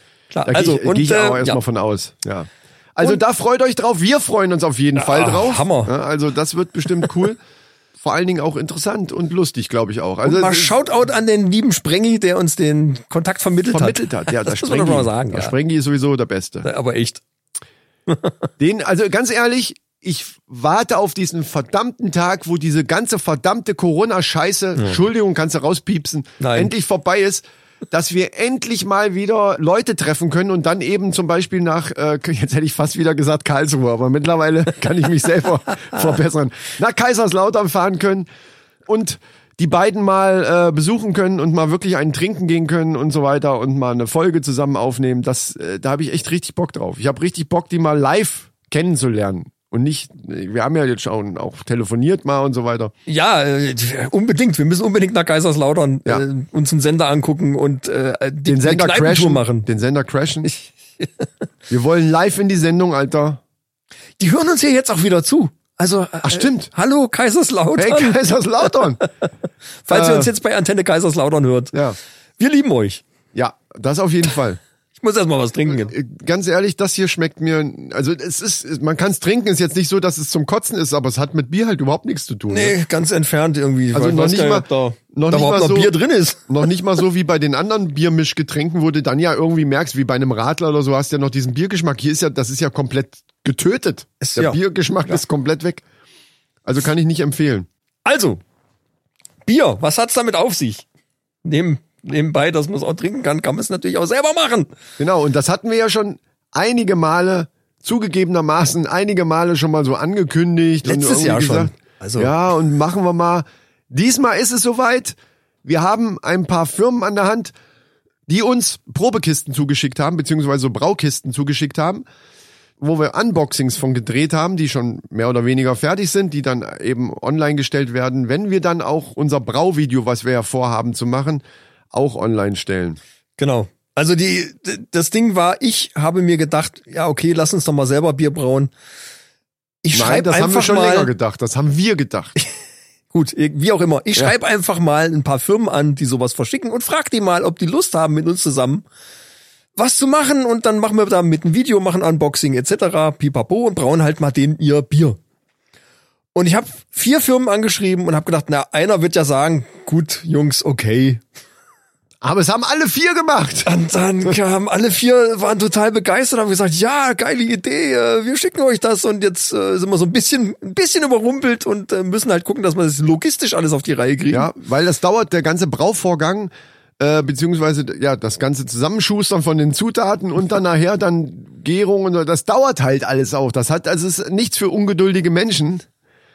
Klar. da also, gehe ich, und, geh ich äh, aber erstmal ja. von aus. Ja. Also da freut euch drauf. Wir freuen uns auf jeden Fall drauf. Hammer. Ja, also das wird bestimmt cool. Vor allen Dingen auch interessant und lustig, glaube ich auch. Also mal es ist- Shoutout an den lieben Sprengi, der uns den Kontakt vermittelt, vermittelt hat. Ja, das der muss man doch mal Sprengi- sagen. Der Ja. Äh, Sprengi ist sowieso der Beste. Aber echt. Den, also ganz ehrlich, ich warte auf diesen verdammten Tag, wo diese ganze verdammte Corona-Scheiße, Entschuldigung, kannst du rauspiepsen, Nein. endlich vorbei ist, dass wir endlich mal wieder Leute treffen können und dann eben zum Beispiel nach, äh, jetzt hätte ich fast wieder gesagt Karlsruhe, aber mittlerweile kann ich mich selber verbessern, nach Kaiserslautern fahren können und die beiden mal äh, besuchen können und mal wirklich einen trinken gehen können und so weiter und mal eine Folge zusammen aufnehmen. Das, äh, da habe ich echt richtig Bock drauf. Ich habe richtig Bock, die mal live kennenzulernen. Und nicht, wir haben ja jetzt schon auch telefoniert mal und so weiter. Ja, äh, unbedingt. Wir müssen unbedingt nach Kaiserslautern Ja. äh, uns einen Sender angucken und äh, die, Den Sender eine Kneipentour crashen. machen. Den Sender crashen. wir wollen live in die Sendung, Alter. Die hören uns hier jetzt auch wieder zu. Also, äh, Ach, stimmt. hallo Hey, Kaiserslautern, Kaiserslautern. falls ihr äh, uns jetzt bei Antenne Kaiserslautern hört. ja. Wir lieben euch. Ja, das auf jeden Fall. Ich muss erstmal was trinken. gehen. Äh, Ganz ehrlich, das hier schmeckt mir, also es ist, man kann es trinken, ist jetzt nicht so, dass es zum Kotzen ist, aber es hat mit Bier halt überhaupt nichts zu tun. ne? Nee, ganz entfernt irgendwie. Also Ich noch weiß nicht gar mal- ob da, noch da nicht überhaupt mal noch so- Bier drin ist. Noch nicht mal so wie bei den anderen Biermischgetränken, wo du dann ja irgendwie merkst, wie bei einem Radler oder so hast du ja noch diesen Biergeschmack. Hier ist ja, das ist ja komplett getötet. Ist Der ja- Biergeschmack ist komplett weg. Also kann ich nicht empfehlen. Also, Bier, was hat's damit auf sich? Neben, nebenbei, dass man es auch trinken kann, kann man es natürlich auch selber machen. Genau, und das hatten wir ja schon einige Male, zugegebenermaßen einige Male schon mal so angekündigt. und Letztes irgendwie Jahr schon. gesagt, Also- Ja, und machen wir mal. Diesmal ist es soweit. Wir haben ein paar Firmen an der Hand, die uns Probekisten zugeschickt haben, beziehungsweise so Braukisten zugeschickt haben, wo wir Unboxings von gedreht haben, die schon mehr oder weniger fertig sind, die dann eben online gestellt werden, wenn wir dann auch unser Brauvideo, was wir ja vorhaben zu machen, auch online stellen. Genau. Also die, d- das Ding war, ich habe mir gedacht, ja okay, lass uns doch mal selber Bier brauen. Ich Nein, schreibe das haben wir einfach schon länger mal, gedacht. Das haben wir gedacht. gut, wie auch immer, ich schreibe einfach mal ein paar Firmen an, die sowas verschicken und frag die mal, ob die Lust haben, mit uns zusammen was zu machen und dann machen wir da mit ein Video, machen Unboxing etc. Pipapo und brauen halt mal denen ihr Bier. Und ich habe vier Firmen angeschrieben und habe gedacht, na, einer wird ja sagen, gut, Jungs, okay. Aber es haben alle vier gemacht. Und dann kamen alle vier, waren total begeistert, haben gesagt, ja, geile Idee, äh, wir schicken euch das und jetzt äh, sind wir so ein bisschen, ein bisschen überrumpelt und äh, müssen halt gucken, dass wir das logistisch alles auf die Reihe kriegen. Ja, weil das dauert, der ganze Brauvorgang äh, beziehungsweise ja, das ganze Zusammenschustern von den Zutaten und dann nachher dann Gärung und so, das dauert halt alles auch. Das hat, also es ist nichts für ungeduldige Menschen.